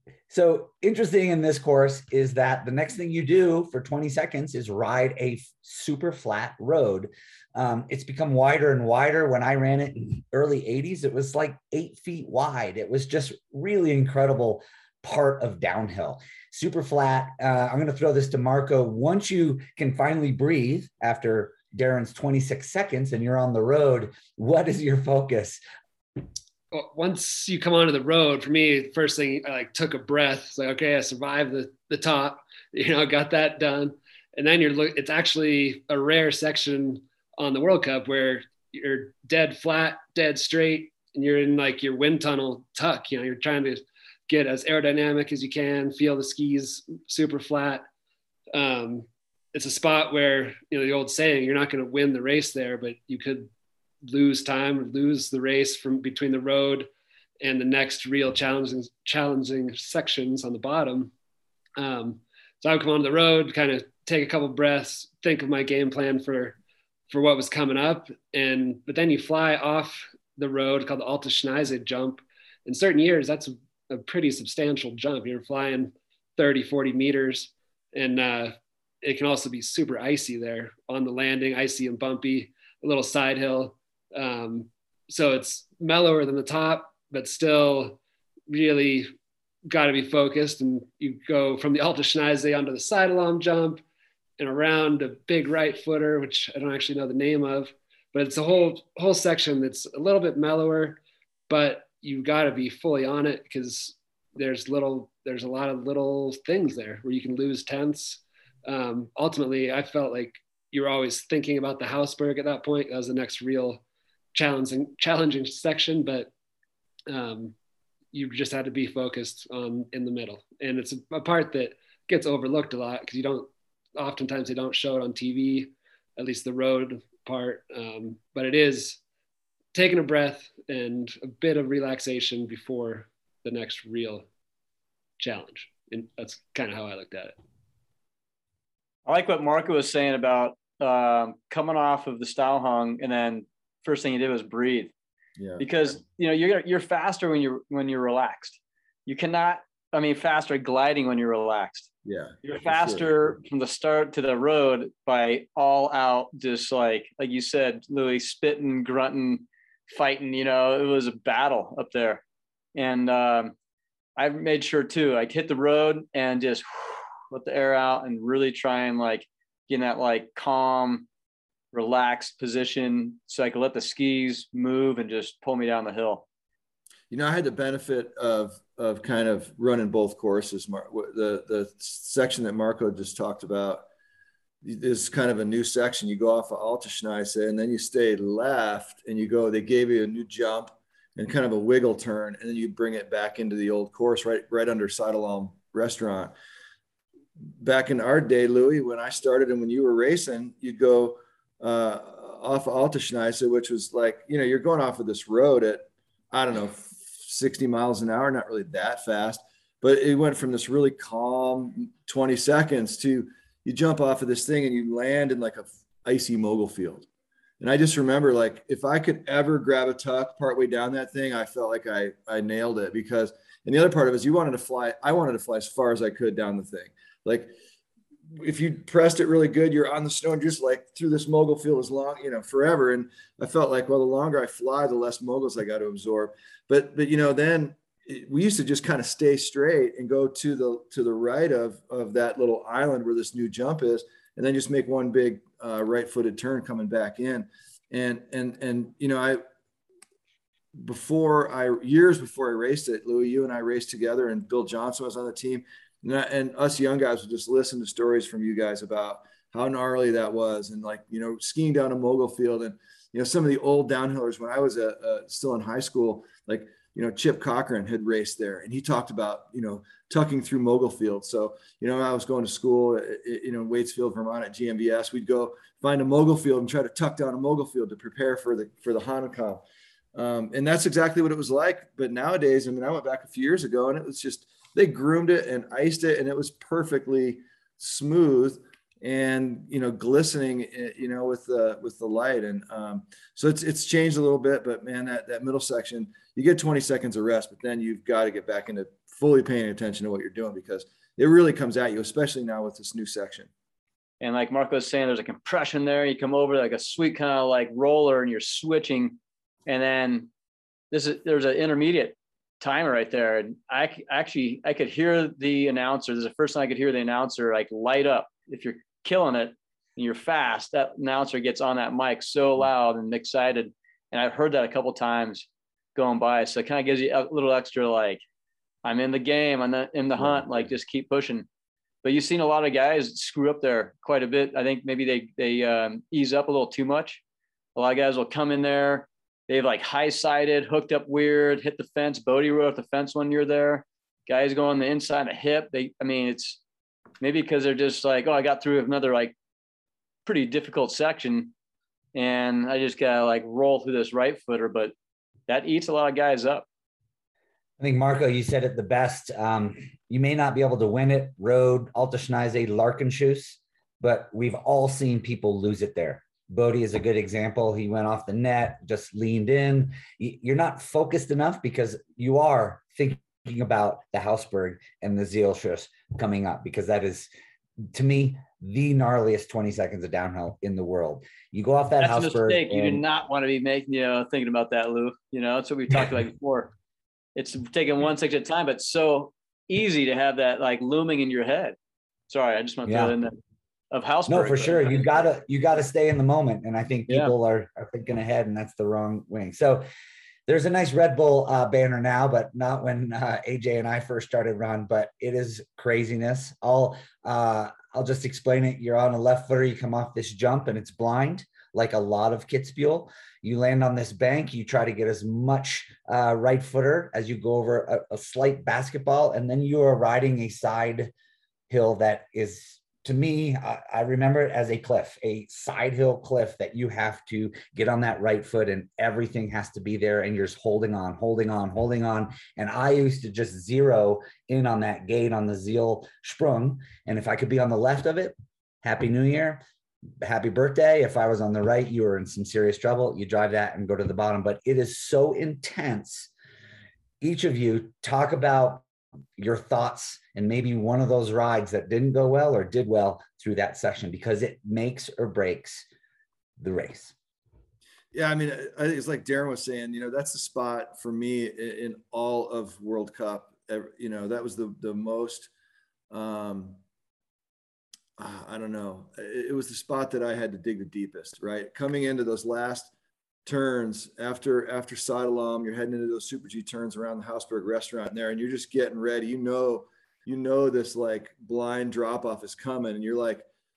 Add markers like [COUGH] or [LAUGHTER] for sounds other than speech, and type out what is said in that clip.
So interesting in this course is that the next thing you do for 20 seconds is ride a super flat road. Um, it's become wider and wider. When I ran it in early 80s, it was like eight feet wide. It was just really incredible part of downhill. Super flat. Uh, I'm going to throw this to Marco. Once you can finally breathe after Daron's 26 seconds and you're on the road, what is your focus? once you come onto the road, for me, first thing I like took a breath. It's like, okay, I survived the, the top, [LAUGHS] you know, got that done. And then you're look, it's actually a rare section on the World Cup where you're dead flat, dead straight, and you're in like your wind tunnel tuck. You know, you're trying to get as aerodynamic as you can, feel the skis super flat. Um, it's a spot where you know the old saying, you're not going to win the race there, but you could lose time lose the race from between the road and the next real challenging challenging sections on the bottom. Um, so I would come on the road, kind of take a couple breaths, think of my game plan for for what was coming up, and but then you fly off the road called the Alte Schneise jump. In certain years, that's a, a pretty substantial jump. You're flying 30, 40 meters, and uh, it can also be super icy there on the landing, icy and bumpy, a little side hill. Um, so it's mellower than the top, but still really got to be focused. And you go from the Alte Schneise onto the slalom jump and around a big right footer, which I don't actually know the name of, but it's a whole whole section that's a little bit mellower, but you've got to be fully on it because there's little there's a lot of little things there where you can lose tenths. Um, ultimately, I felt like you were always thinking about the Hausberg at that point. That was the next real challenging challenging section, but um, you just had to be focused on in the middle. And it's a, a part that gets overlooked a lot because you don't oftentimes they don't show it on TV, at least the road part. Um, but it is taking a breath and a bit of relaxation before the next real challenge. And that's kind of how I looked at it. I like what Marco was saying about um, coming off of the Steilhang and then first thing you did was breathe. Yeah. Because you know you're you're faster when you're when you're relaxed. You cannot. I mean, faster gliding when you're relaxed. Yeah. You're faster sure. from the start to the road by all out, just like like you said, Louis, spitting, grunting, fighting. You know, it was a battle up there, and um, I made sure too. I hit the road and just let the air out and really try and like get in that like calm relaxed position so I could let the skis move and just pull me down the hill. You know, I had the benefit of of kind of running both courses. The the section that Marco just talked about is kind of a new section. You go off of Alte Schneise and then you stay left and you go. They gave you a new jump and kind of a wiggle turn, and then you bring it back into the old course right right under Seidlalm Restaurant. Back in our day, Louis, when I started and when you were racing, you'd go uh, off of which was like, you know, you're going off of this road at, I don't know, 60 miles an hour, not really that fast, but it went from this really calm 20 seconds to you jump off of this thing and you land in like a icy mogul field. And I just remember like if I could ever grab a tuck partway down that thing, I felt like I I nailed it because and the other part of it is you wanted to fly, I wanted to fly as far as I could down the thing. Like if you pressed it really good, you're on the snow and just like through this mogul field as long, you know, forever. And I felt like, well, the longer I fly, the less moguls I got to absorb. But, but, you know, then we used to just kind of stay straight and go to the, to the right of, of that little island where this new jump is, and then just make one big uh, right footed turn coming back in. And, and, and, you know, I, before I years before I raced it, Louis, you and I raced together, and Bill Johnson was on the team, and, and us young guys would just listen to stories from you guys about how gnarly that was, and like you know skiing down a mogul field, and you know some of the old downhillers when I was a, a, still in high school, like you know Chip Cochran had raced there, and he talked about you know tucking through mogul field. So you know I was going to school, uh, you know in Waitsfield, Vermont at GMVS. We'd go find a mogul field and try to tuck down a mogul field to prepare for the for the Hahnenkamm. Um, and that's exactly what it was like. But nowadays, I mean, I went back a few years ago and it was just, they groomed it and iced it and it was perfectly smooth and, you know, glistening, eh, you know, with the, with the light. And um, so it's, it's changed a little bit, but man, that, that middle section, you get 20 seconds of rest, but then you've got to get back into fully paying attention to what you're doing because it really comes at you, especially now with this new section. And like Marco was saying, there's a compression there. You come over like a sweet kind of like roller and you're switching and then this is there's an intermediate timer right there. And i actually i could hear the announcer. This is the first time i could hear the announcer like light up. If you're killing it and you're fast that announcer gets on that mic so loud and excited. And i've heard that a couple times going by. So it kind of gives you a little extra like i'm in the game i'm in the hunt like just keep pushing. But you've seen a lot of guys screw up there quite a bit. I think maybe they they um, ease up a little too much. A lot of guys will come in there they've like high sided, hooked up weird, hit the fence. Bode rode off the fence when you're there. Guys go on the inside of hip. They, I mean, it's maybe because they're just like, oh, I got through another like pretty difficult section, and I just gotta like roll through this right footer. But that eats a lot of guys up. I think Marco, you said it the best. Um, you may not be able to win it, road Alte Schneise Lärchenschuss, but we've all seen people lose it there. Bode is a good example. He went off the net, just leaned in. You're not focused enough because you are thinking about the Hausberg and the Zielschuss coming up because that is, to me, the gnarliest 20 seconds of downhill in the world. You go off that That's Hausberg. A mistake. And, you do not want to be making, you know, thinking about that, Lou. You know, that's what we talked about [LAUGHS] before. It's taking one section at a time, but so easy to have that like looming in your head. Sorry, I just want to yeah. throw that in there of house. No, for sure. You gotta you gotta stay in the moment, and I think people yeah. are are thinking ahead, and that's the wrong wing. So there's a nice Red Bull uh, banner now, but not when uh, AJ and I first started run. But it is craziness. I'll uh, I'll just explain it. You're on a left footer. You come off this jump, and it's blind, like a lot of Kitzbühel. You land on this bank. You try to get as much uh, right footer as you go over a, a slight basketball, and then you are riding a side hill that is to me, I, I, remember it as a cliff, a side hill cliff that you have to get on that right foot and everything has to be there and you're just holding on, holding on, holding on. And I used to just zero in on that gate on the Ziel Sprung. And if I could be on the left of it, Happy New Year, happy birthday. If I was on the right, you were in some serious trouble. You drive that and go to the bottom. But it is so intense. Each of you talk about your thoughts and maybe one of those rides that didn't go well or did well through that session because it makes or breaks the race. Yeah, I mean, it's like Daron was saying, you know, that's the spot for me in all of World Cup. You know, that was the the most. Um, ah, I don't know. It was the spot that I had to dig the deepest. Right, coming into those last turns after after Slalom, you're heading into those Super G turns around the Hausberg restaurant there, and you're just getting ready. You know, you know this like blind drop off is coming, and you're like,